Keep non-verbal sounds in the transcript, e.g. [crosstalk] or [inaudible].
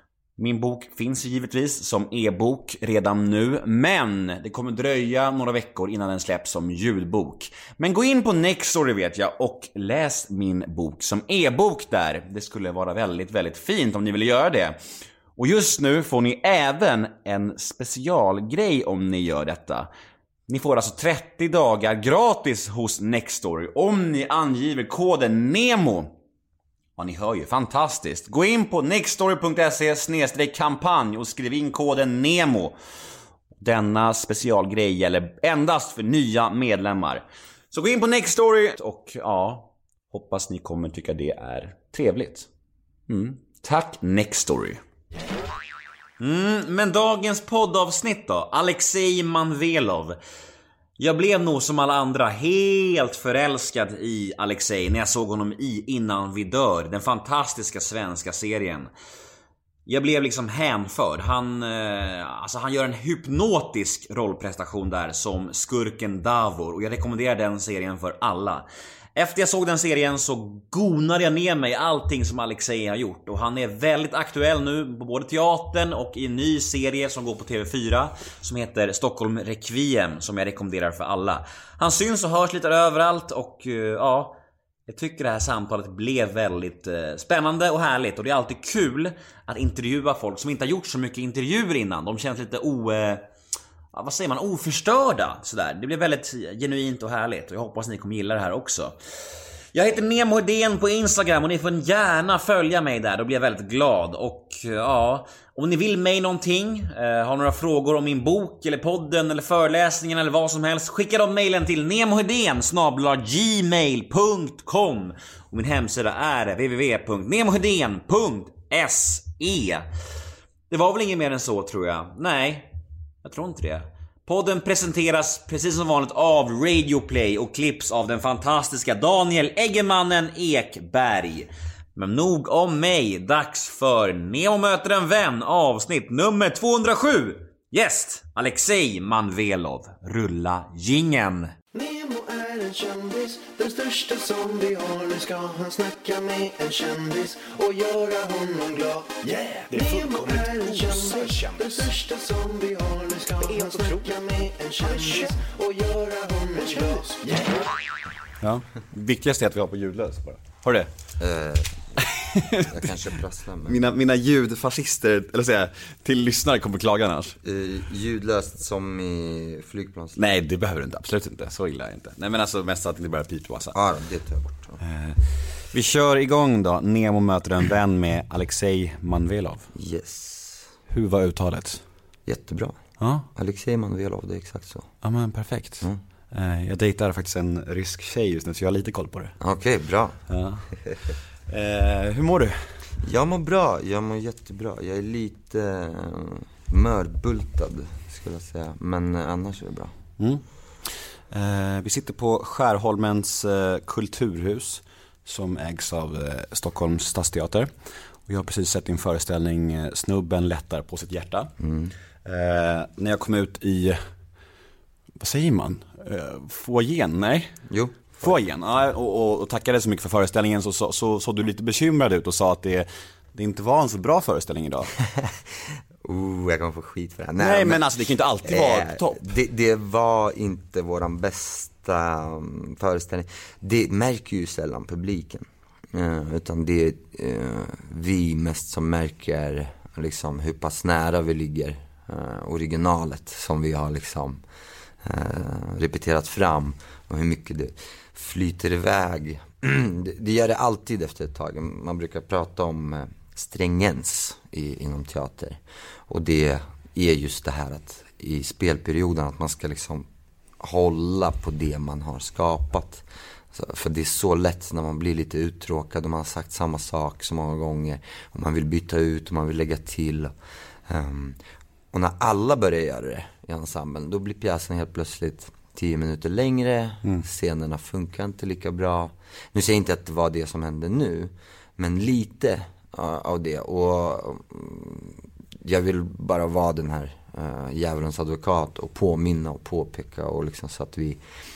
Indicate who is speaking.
Speaker 1: Min bok finns givetvis som e-bok redan nu, men det kommer dröja några veckor innan den släpps som ljudbok. Men gå in på Nextory vet jag och läs min bok som e-bok där. Det skulle vara väldigt, väldigt fint om ni ville göra det. Och just nu får ni även en specialgrej om ni gör detta. Ni får alltså 30 dagar gratis hos Nextory om ni angiver koden NEMO. Ja, ni hör ju. Fantastiskt. Gå in på nextory.se kampanj och skriv in koden NEMO. Denna specialgrej gäller endast för nya medlemmar. Så gå in på Nextory och ja, hoppas ni kommer tycka det är trevligt. Mm. Tack Nextory. Mm, men dagens poddavsnitt då? Alexej Manvelov. Jag blev nog som alla andra helt förälskad i Alexej när jag såg honom i Innan vi dör, den fantastiska svenska serien. Jag blev liksom hänförd. Han, eh, alltså han gör en hypnotisk rollprestation där som skurken Davor och jag rekommenderar den serien för alla. Efter jag såg den serien så gonade jag ner mig allting som Alexej har gjort och han är väldigt aktuell nu på både teatern och i en ny serie som går på TV4 som heter Stockholm Requiem som jag rekommenderar för alla. Han syns och hörs lite överallt och eh, ja, jag tycker det här samtalet blev väldigt eh, spännande och härligt och det är alltid kul att intervjua folk som inte har gjort så mycket intervjuer innan. De känns lite o... Eh, Ja, vad säger man, oförstörda sådär. Det blev väldigt genuint och härligt och jag hoppas ni kommer gilla det här också. Jag heter Nemo Hedén på Instagram och ni får gärna följa mig där, då blir jag väldigt glad. Och ja, om ni vill mig någonting, eh, har några frågor om min bok eller podden eller föreläsningen eller vad som helst, skicka de mejlen till nemohedén gmail.com och min hemsida är www.nemohedén.se Det var väl inget mer än så tror jag. Nej, jag tror inte det. Podden presenteras precis som vanligt av Radioplay och klipps av den fantastiska Daniel Eggemannen Ekberg. Men nog om mig, dags för Nemo möter en vän avsnitt nummer 207. Gäst Alexej Manvelov. Rulla gingen.
Speaker 2: Kändis, den största som vi har. Nu ska han snacka med en kändis och göra honom glad. Yeah!
Speaker 3: Det är fullkomligt
Speaker 2: är en
Speaker 3: osar
Speaker 2: kändis, den största som vi har. Nu ska han snacka med en kändis och göra honom glad. Yeah!
Speaker 1: Ja. Viktigast är att vi har på ljudlös bara. Har du det?
Speaker 4: Jag kanske prasslar men
Speaker 1: Mina, mina ljudfascister, eller säga, till lyssnare kommer klaga annars.
Speaker 4: eh, ljudlöst som i flygplans...
Speaker 1: Nej, det behöver du inte. Absolut inte. Så illa är det inte. Nej, men alltså mest att det börjar pipblåsa.
Speaker 4: Ja, då, det tar jag bort. Ja.
Speaker 1: Vi kör igång då. Nemo möter en vän med Alexej Manvelov.
Speaker 4: Yes.
Speaker 1: Hur var uttalet?
Speaker 4: Jättebra.
Speaker 1: Ja,
Speaker 4: Alexej Manvelov, det är exakt så.
Speaker 1: ja men perfekt. Eh, Jag dejtar faktiskt en rysk tjej just nu så jag har lite koll på det.
Speaker 4: Okej, bra.
Speaker 1: Ja. [laughs] Eh, hur mår du?
Speaker 4: Jag mår bra, jag mår jättebra. Jag är lite eh, mörbultad, skulle jag säga. Men eh, annars är det bra.
Speaker 1: Mm. Eh, vi sitter på Skärholmens eh, kulturhus som ägs av eh, Stockholms stadsteater. Och jag har precis sett din föreställning eh, Snubben lättar på sitt hjärta. Eh, när jag kom ut i, vad säger man, eh, foajén, nej?
Speaker 4: Jo.
Speaker 1: Foajén, ja, och, och, och tackade så mycket för föreställningen så såg så, så, du lite bekymrad ut och sa att det, det inte var en så bra föreställning idag. [laughs]
Speaker 4: Oh, jag kommer få skit för det här.
Speaker 1: Nej, men, alltså det kan ju inte alltid vara
Speaker 4: Eh,
Speaker 1: på topp.
Speaker 4: Det, det var inte våran bästa um, föreställning. Det märker ju sällan publiken. Eh, utan det är eh, vi mest som märker liksom hur pass nära vi ligger eh, originalet som vi har liksom repeterat fram och hur mycket det flyter iväg. [clears throat] det, gör det alltid efter ett tag. Man brukar prata om eh, strängens i, inom teater. Och det är just det här att i spelperioden att man ska liksom hålla på det man har skapat. För det är så lätt när man blir lite uttråkad och man har sagt samma sak så många gånger. Och man vill byta ut och man vill lägga till. Ehm, och när alla börjar göra det i ensemblen, då blir pjäsen helt plötsligt tio minuter längre, scenerna funkar inte lika bra. Nu säger jag inte att det var det som hände nu, men lite av det. Och mm, jag vill bara vara den här uh, djävulens advokat och påminna och påpeka och liksom så att vi